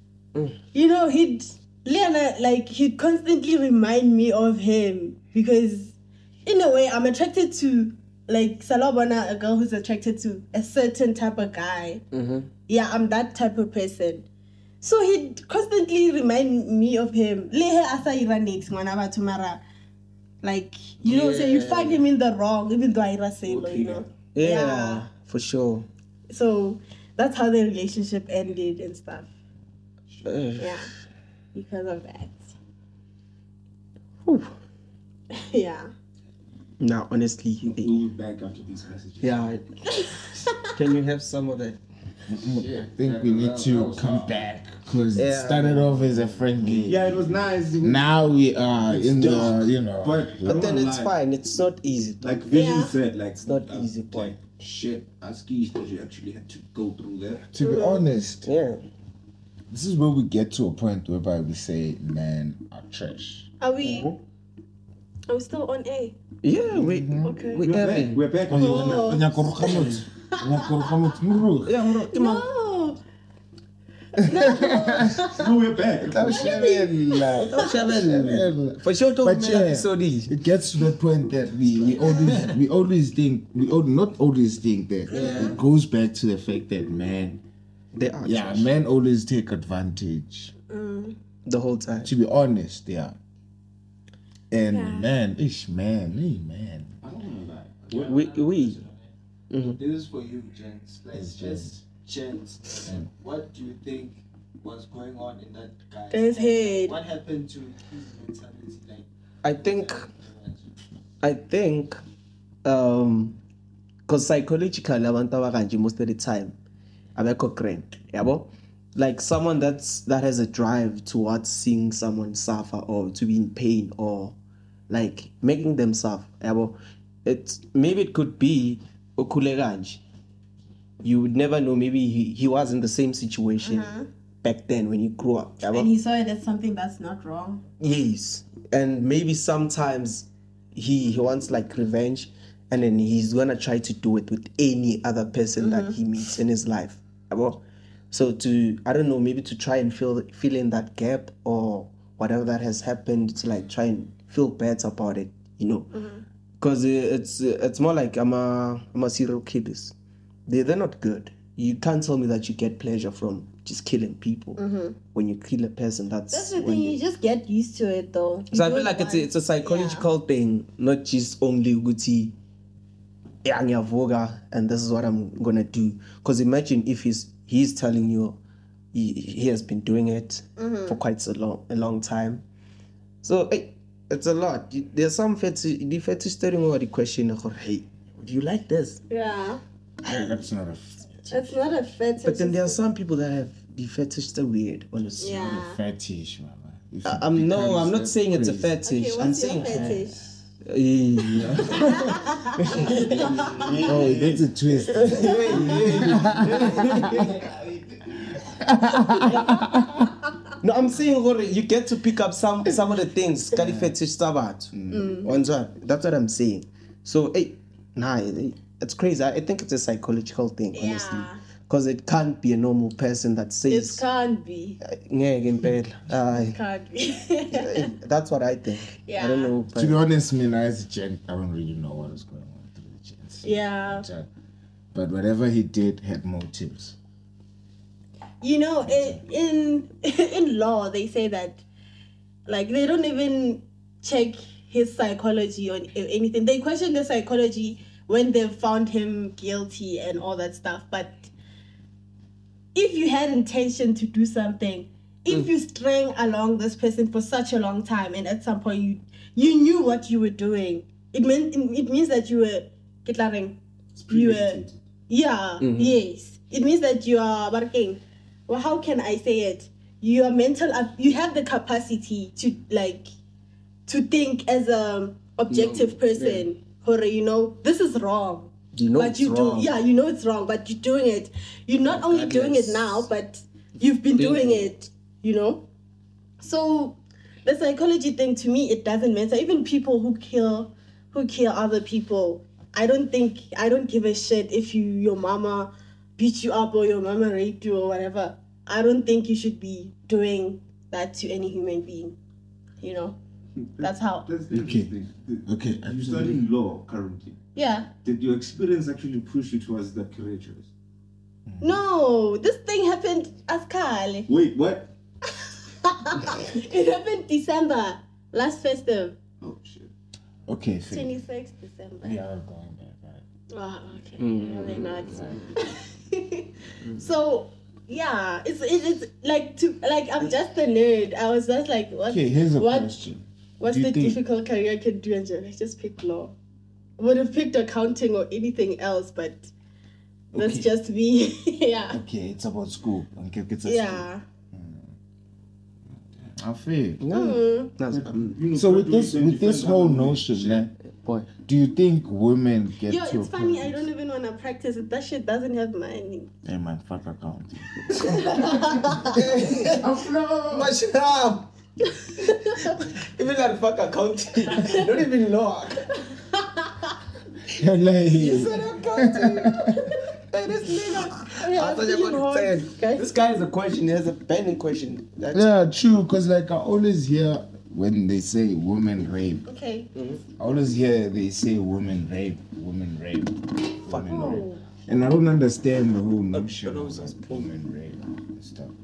Mm. you know he'd Leonard like he'd constantly remind me of him because in a way I'm attracted to like Salobana, a girl who's attracted to a certain type of guy. mm-hmm. Yeah, I'm that type of person. So he'd constantly remind me of him. Le he a sa ira niks, ngwana batho, mara, Like you know, so you Yeah. find him in the wrong, even though I ira selo, you know. yeah Yeah. for sure So that's how the relationship ended and stuff. Ugh. Yeah. Because of that. Whew. Yeah. now honestly We'll eh, be back after these messages. yeah I- can you have some of that I think we need to come back because it Yeah. started off as a friendly. Yeah, it was nice. Now we are It's in dark, the you know. But, but then it's like, fine it's not easy Like Vision Yeah. said, like it's not easy, boy. Like shit, as skis because you actually had to go through that. to be honest, yeah this is where we get to a point whereby we say men are trash. Are we are we still on A? yeah we Mm-hmm. Okay. we We're having back. We're back. Oh. Nyakorokhamotsi. Nyakorokhamotsi. Mruh. yeah bro, come on. No. No, we're back. Tawushabela. Tawushabela. for sure don't But make yeah. episode eh. It gets to the point that we, we always we always think we all, not always think that it goes back to the fact that man They are yeah men always take advantage. Mm. the whole time. To be honest, yeah. And Yeah. man, ish man, hey man. I don't wanna lie. We- we- we- Mhm. This is for you, gents. Like Yes, just gents. like, What do you think was going on in that guy's His head. What happened to his mentality? Like I think I think um because psychologically abantu abakanje most of the time abekho grand yabo like someone that's that has a drive towards seeing someone suffer or to be in pain or like making them suffer yabo it's maybe it could be ukhule kanje you would never know maybe he, he was in the same situation back then when he grew up yabo Mm-hmm. And he saw it as something that's not wrong. Yes, and maybe sometimes he he wants like revenge, and then he's gonna try to do it with any other person that Mm-hmm. he meets in his life. Well, so to I don't know, maybe to try and fill fill in that gap or whatever that has happened to like try and feel better about it, you know, Mm-hmm. because it's uh, it's more like I'm a I'm a serial killers. They they're not good. You can't tell me that you get pleasure from just killing people. When you kill a person, that's Mm-hmm. That's the when thing, you- you just get used to it though. so I You don't feel like it's a, want- it's a psychological thing, not just only Guti Voga and this is what I'm gonna do. Because imagine if he's he's telling you he, he has been doing it Mm-hmm. for quite so long a long time. So eh, it's a lot. You- There's some fetish the fetish telling over the question hey, do you like this? Yeah. That- That's not a f- That's not a fetish. But then there are some people that have the fetishes are weird, honestly. Yeah. not a fetish, man. If I- it I'm no, becomes I'm not that saying it's a crazy- fetish. Okay, what's I'm your saying fetish? Yeah. Oh, that's a twist. no, I'm saying gore, you get to pick up some Mm. some of the things. Kali fetish sabat. That's what I'm saying. So hey, nah, it- it's crazy. I I think it's a psychological thing, honestly. Yeah. Because it can't be a normal person that It says can't be. "Ngeke impela." Aye. Can't be. That's what I think. I don't Yeah. know. to But be honest, man, as a gent, I don't really know what was going on through the gents. yeah. But, uh, But whatever he did had motives. You know, in in, in law they say that like they don't even check his psychology or a- anything. They question the psychology when they've found him guilty and all that stuff. But if you had intention to do something, Mm. if you string along this person for such a long time and at some point you you knew what you were doing, it meant it means that you were get la reng? you were premeditated. yeah, Mm-hmm. yes. It means that you are working. Well, how can I say it? You are mental. ab- You have the capacity to like, to think as a objective person. Hore, you know this is wrong. you know but it's you wrong. do, yeah, you know it's wrong. But you're doing it. You're not only doing it Regardless. now, but you've been doing Painful. it. You know, so the psychology thing to me it doesn't matter. Even people who kill, who kill other people, I don't think I don't give a shit if you your mama beat you up or your mama raped you or whatever. I don't think you should be doing that to any human being. You know, that's how. That's interesting. The- Okay, You're actually- studying law currently. Yeah. Did your experience actually push you towards that career choice? No, this thing happened as Kali. Wait, what? it happened December last festive, Oh shit. Okay, fair. twenty sixth December. We are going there, right? Oh, okay. Really not. Mm. so yeah, it's it, it's like to like I'm just a nerd. I was just like, what? Okay, here's a what, question. What's Do you the think- difficult career I can do? And I just picked law. Would have picked accounting or anything else, but that's Okay. just me. yeah. Okay, it's about school. Okay, it's a Yeah. school. I feel. Hmm. No, no, You know, So with graduate this and with this defend whole that notion, man, boy. do you think women get Yo, to it's a funny. I point- don't even wanna practice it. That shit doesn't have money. Hey man, fuck account. Much up. even that fuck accounting. Not even law. You're like, accounting. Hey, this nigga. Yeah, I thought you were feeling gonna hot, say- guys. This guy has a question. He has a pending question. That's yeah, true. Cause like I always hear when they say women rape, Okay. I always hear they say women rape, women rape, women Oh. rape, and I don't understand the whole notion of like, women rape and stuff.